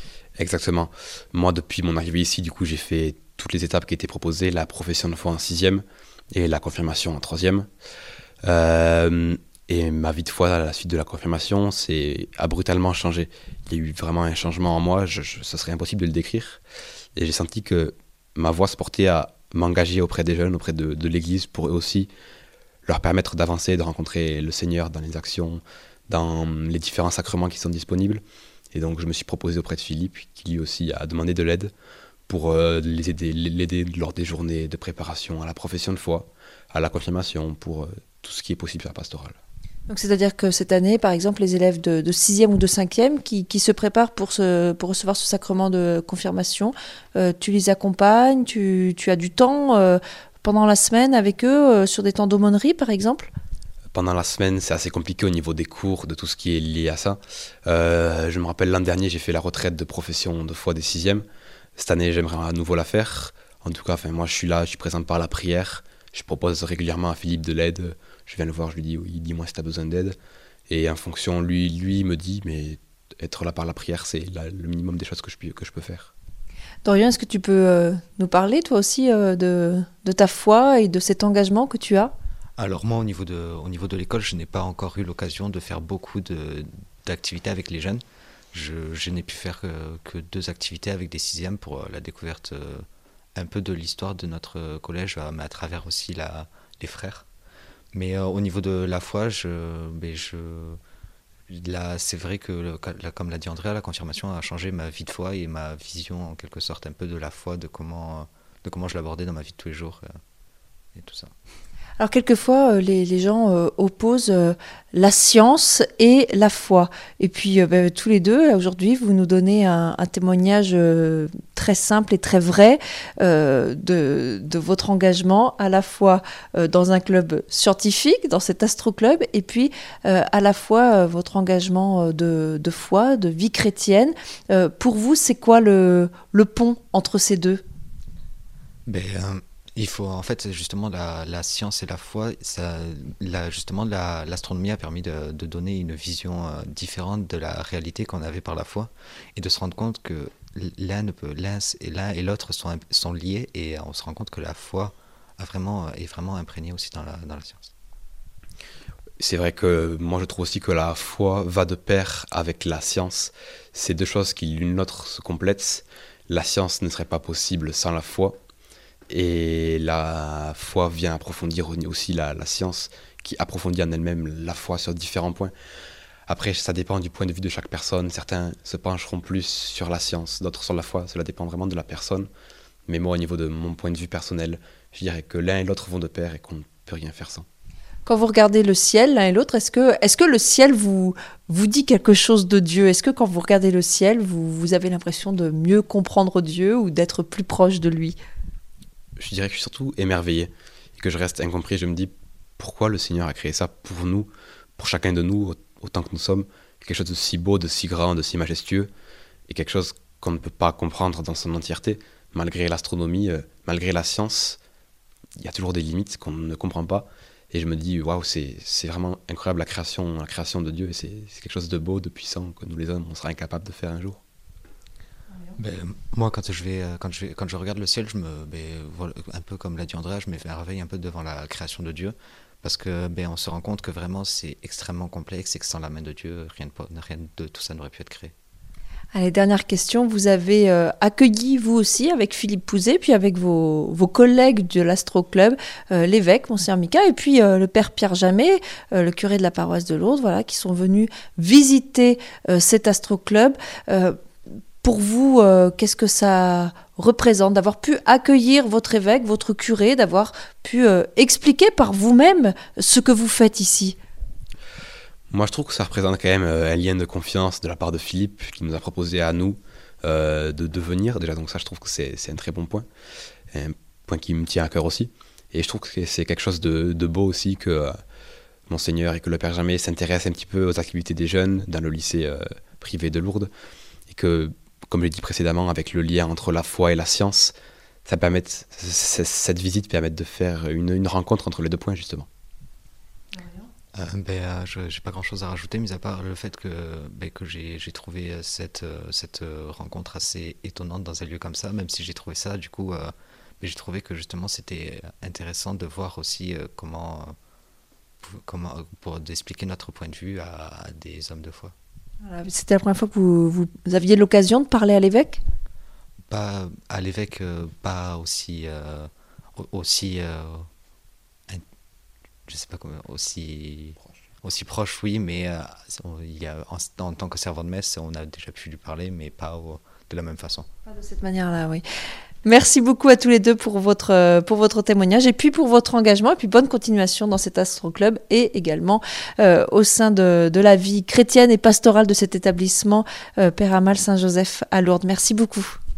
Exactement. Moi, depuis mon arrivée ici, du coup, j'ai fait toutes les étapes qui étaient proposées, la profession de foi en sixième et la confirmation en troisième. Euh, et ma vie de foi à la suite de la confirmation, c'est a brutalement changé. Il y a eu vraiment un changement en moi, je, ce serait impossible de le décrire. Et j'ai senti que ma voix se portait à m'engager auprès des jeunes, auprès de, de l'Église, pour eux aussi leur permettre d'avancer, de rencontrer le Seigneur dans les actions, dans les différents sacrements qui sont disponibles. Et donc je me suis proposé auprès de Philippe, qui lui aussi a demandé de l'aide pour euh, les aider, l'aider lors des journées de préparation à la profession de foi, à la confirmation, pour euh, tout ce qui est possible à la pastorale. Donc c'est-à-dire que cette année, par exemple, les élèves de, 6e ou de 5e qui, qui, se préparent pour, ce, pour recevoir ce sacrement de confirmation, euh, tu les accompagnes, tu, tu as du temps pendant la semaine avec eux sur des temps d'aumônerie, par exemple? Pendant la semaine, c'est assez compliqué au niveau des cours, de tout ce qui est lié à ça. Euh, je me rappelle l'an dernier, j'ai fait la retraite de profession de foi des sixièmes. Cette année, j'aimerais à nouveau la faire. En tout cas, enfin, moi, je suis là, je suis présent par la prière. Je propose régulièrement à Philippe de l'aide. Je viens le voir, je lui dis, oui, dis-moi si tu as besoin d'aide. Et en fonction, lui, lui me dit, mais être là par la prière, c'est le minimum des choses que je, que je peux faire. Dorian, est-ce que tu peux euh, nous parler, toi aussi, euh, de, de ta foi et de cet engagement que tu as? Alors moi, au niveau de, au niveau de l'école, je n'ai pas encore eu l'occasion de faire beaucoup d'activités avec les jeunes. Je, n'ai pu faire que, deux activités avec des sixièmes pour euh, la découverte euh, un peu de l'histoire de notre collège, euh, mais à travers aussi la, les frères. Mais au niveau de la foi, je, ben je, là, c'est vrai que, comme l'a dit Andrea, la confirmation a changé ma vie de foi et ma vision en quelque sorte un peu de la foi, de comment, de comment je l'abordais dans ma vie de tous les jours et tout ça. Alors quelquefois, euh, les, gens euh, opposent euh, la science et la foi. Et puis ben, tous les deux, aujourd'hui, vous nous donnez un, témoignage très simple et très vrai de, votre engagement à la fois dans un club scientifique, dans cet astro-club, et puis à la fois votre engagement de, foi, de vie chrétienne. pour vous, c'est quoi le, le, pont entre ces deux? Ben, il faut, en fait, justement, la, science et la foi, justement, l'astronomie a permis de, donner une vision euh, différente de la réalité qu'on avait par la foi et de se rendre compte que l'un et l'autre sont, sont liés et on se rend compte que la foi a vraiment, est vraiment imprégnée aussi dans la, dans la science. C'est vrai que moi je trouve aussi que la foi va de pair avec la science. C'est deux choses qui l'une l'autre se complètent. La science ne serait pas possible sans la foi et la foi vient approfondir aussi la, science, qui approfondit en elle-même la foi sur différents points. Après, ça dépend du point de vue de chaque personne. Certains se pencheront plus sur la science, d'autres sur la foi. Cela dépend vraiment de la personne. Mais moi, au niveau de mon point de vue personnel, je dirais que l'un et l'autre vont de pair et qu'on ne peut rien faire sans. Quand vous regardez le ciel, l'un et l'autre, est-ce que, est que le ciel vous, vous dit quelque chose de Dieu? Est-ce que quand vous regardez le ciel, vous, vous avez l'impression de mieux comprendre Dieu ou d'être plus proche de lui? Je dirais que je suis surtout émerveillé et que je reste incompris. Je me dis pourquoi le Seigneur a créé ça pour nous, pour chacun de nous, autant que nous sommes? Quelque chose de si beau, de si grand, de si majestueux et quelque chose qu'on ne peut pas comprendre dans son entièreté, malgré l'astronomie, euh, malgré la science. Il y a toujours des limites qu'on ne comprend pas. Et je me dis, waouh, c'est vraiment incroyable la création, la création de Dieu. Et c'est quelque chose de beau, de puissant que nous les hommes, on sera incapables de faire un jour. Ben, Moi, quand je, vais, quand, je quand je regarde le ciel, je me, ben, un peu comme l'a dit Andrea, je m'émerveille un peu devant la création de Dieu. Parce que ben, on se rend compte que vraiment c'est extrêmement complexe et que sans la main de Dieu, rien de, rien de tout ça n'aurait pu être créé. Allez, dernière question. Vous avez euh, accueilli, vous aussi, avec Philippe Pouzet, puis avec vos, vos collègues de l'Astro Club, euh, l'évêque, Monseigneur Mika, et puis euh, le père Pierre Jamet, le curé de la paroisse de Lourdes, voilà, qui sont venus visiter cet Astro Club. Pour vous, qu'est-ce que ça représente d'avoir pu accueillir votre évêque, votre curé, d'avoir pu expliquer par vous-même ce que vous faites ici? Moi, je trouve que ça représente quand même euh, un lien de confiance de la part de Philippe qui nous a proposé à nous euh, de devenir. Déjà, donc ça, je trouve que c'est un très bon point. Un point qui me tient à cœur aussi. Et je trouve que c'est quelque chose de, beau aussi que euh, Monseigneur et que le Père Jamais s'intéresse un petit peu aux activités des jeunes dans le lycée privé de Lourdes. Et que, comme je l'ai dit précédemment, avec le lien entre la foi et la science, ça permet, cette visite permet de faire une rencontre entre les deux points, justement. Euh, ben, euh, je n'ai pas grand-chose à rajouter, mis à part le fait que, ben, que j'ai trouvé cette, cette rencontre assez étonnante dans un lieu comme ça, même si j'ai trouvé ça, du coup, euh, ben, j'ai trouvé que justement c'était intéressant de voir aussi comment, comment, pour expliquer notre point de vue à, des hommes de foi. C'était la première fois que vous, vous aviez l'occasion de parler à l'évêque? Pas à l'évêque, pas aussi, aussi je sais pas comment, aussi proche. aussi proche, oui, mais euh, il y a, en, tant que servant de messe, on a déjà pu lui parler, mais pas de la même façon. Pas de cette manière-là, oui. Merci beaucoup à tous les deux pour votre, euh, pour votre témoignage et puis pour votre engagement et puis bonne continuation dans cet Astro Club et également euh, au sein de, de, la vie chrétienne et pastorale de cet établissement Père Amal Saint-Joseph à Lourdes. Merci beaucoup.